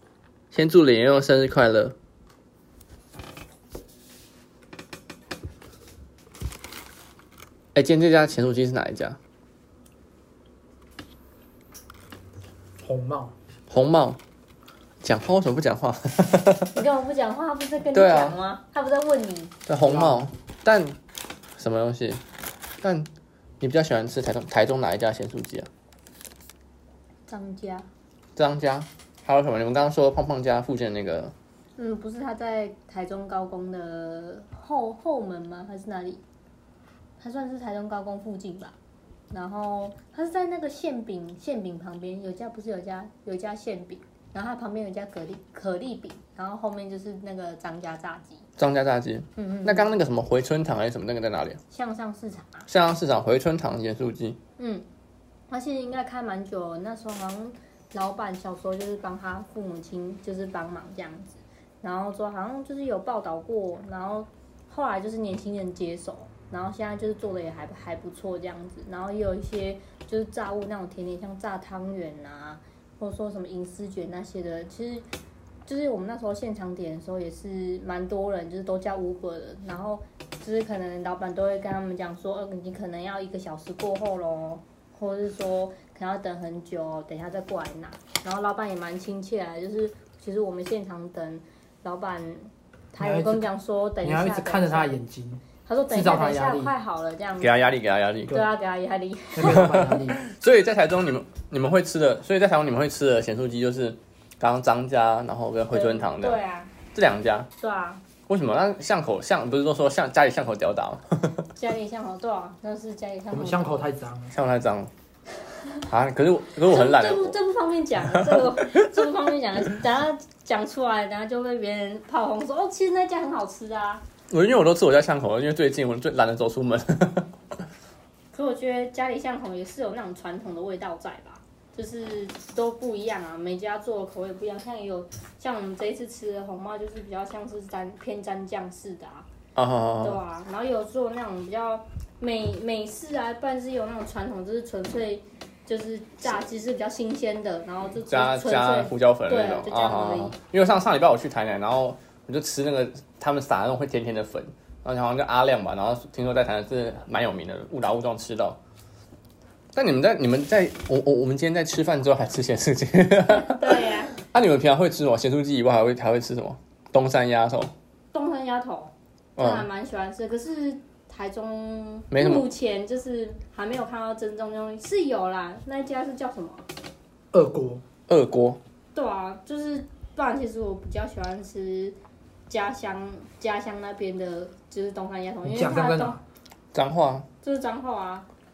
先祝林佑生日快乐。哎，今天这家咸酥鸡是哪一家？红帽，红帽。讲话为什么不讲 话？你干嘛不讲话？他不是在跟你对啊讲吗？他不是在问你，对，红帽。但什么东西？但你比较喜欢吃台中台中哪一家咸酥鸡啊？张家，张家，还有什么？你们刚刚说胖胖家附近的那个嗯，不是他在台中高工的后后门吗？还是哪里？他算是台中高工附近吧。然后他是在那个馅饼馅饼旁边有家不是有家有家馅饼，然后它旁边有家可丽可丽饼，然后后面就是那个张家炸鸡，张家炸鸡。嗯嗯，那刚刚那个什么回春堂还是什么那个在哪里啊？向上市场啊，向阳市场回春堂盐酥鸡。嗯，他其实应该开蛮久了，那时候好像老板小时候就是帮他父母亲就是帮忙这样子，然后说好像就是有报道过，然后后来就是年轻人接手，然后现在就是做的也还还不错这样子，然后也有一些就是炸物那种甜点，像炸汤圆啊，或者说什么银丝卷那些的，其实。就是我们那时候现场点的时候，也是蛮多人，就是都叫 Uber 的，然后就是可能老板都会跟他们讲说，呃，你可能要一个小时过后喽，或者是说可能要等很久，等一下再过来拿。然后老板也蛮亲切的，就是其实我们现场等老板，他有跟我讲说，等一你下，要一直看着他的等一下眼睛，他说等一制造下，他的等一压下，力快好了这样给子。他压力，给他压力。对啊，给他压力。那个老板压力。所以在台中你们你们会吃的，所以在台中你们会吃的咸酥鸡就是刚刚张家，然后跟回春堂对的啊，这两家。对啊，为什么？那巷口巷不是都说巷家里巷口屌打吗？家里巷口对啊，那是家里巷口。我们巷口太脏了，巷口太脏了啊！可是我可是我很懒这的，这不这不方便讲，啊这个 这不方便讲，啊等下讲出来，等下就被别人炮轰说哦，其实那家很好吃啊。我因为我都吃我家巷口，因为最近我最懒得走出门。可我觉得家里巷口也是有那种传统的味道在吧，就是都不一样啊，每家做的口味不一样。像也有像我们这一次吃的红帽，就是比较像是沾偏沾酱式的啊，对哦，啊，然后有做那种比较美美式啊，不然是有那种传统，就是纯粹就是炸鸡是比较新鲜的，然后就加纯纯加粹胡椒粉对那种就这样而已啊！因为上上礼拜我去台南，然后我就吃那个他们撒的那种会甜甜的粉，然后好像叫阿亮吧，然后听说在台南是蛮有名的，误打误撞吃到。但你们在你们在我我我们今天在吃饭之后还吃咸酥鸡， 对呀、啊，那、你们平常会吃什么？咸酥鸡以外还会还会吃什么？东山鸭头，东山鸭头。这还嗯，蛮喜欢吃的，可是台中没什么目前就是还没有看到正宗东西，是有啦，那一家是叫什么？二锅二锅对啊，就是不然其实我比较喜欢吃家乡家乡那边的，就是东山鸭哦头，因你为讲这样它在的哪东脏话，就是彰化啊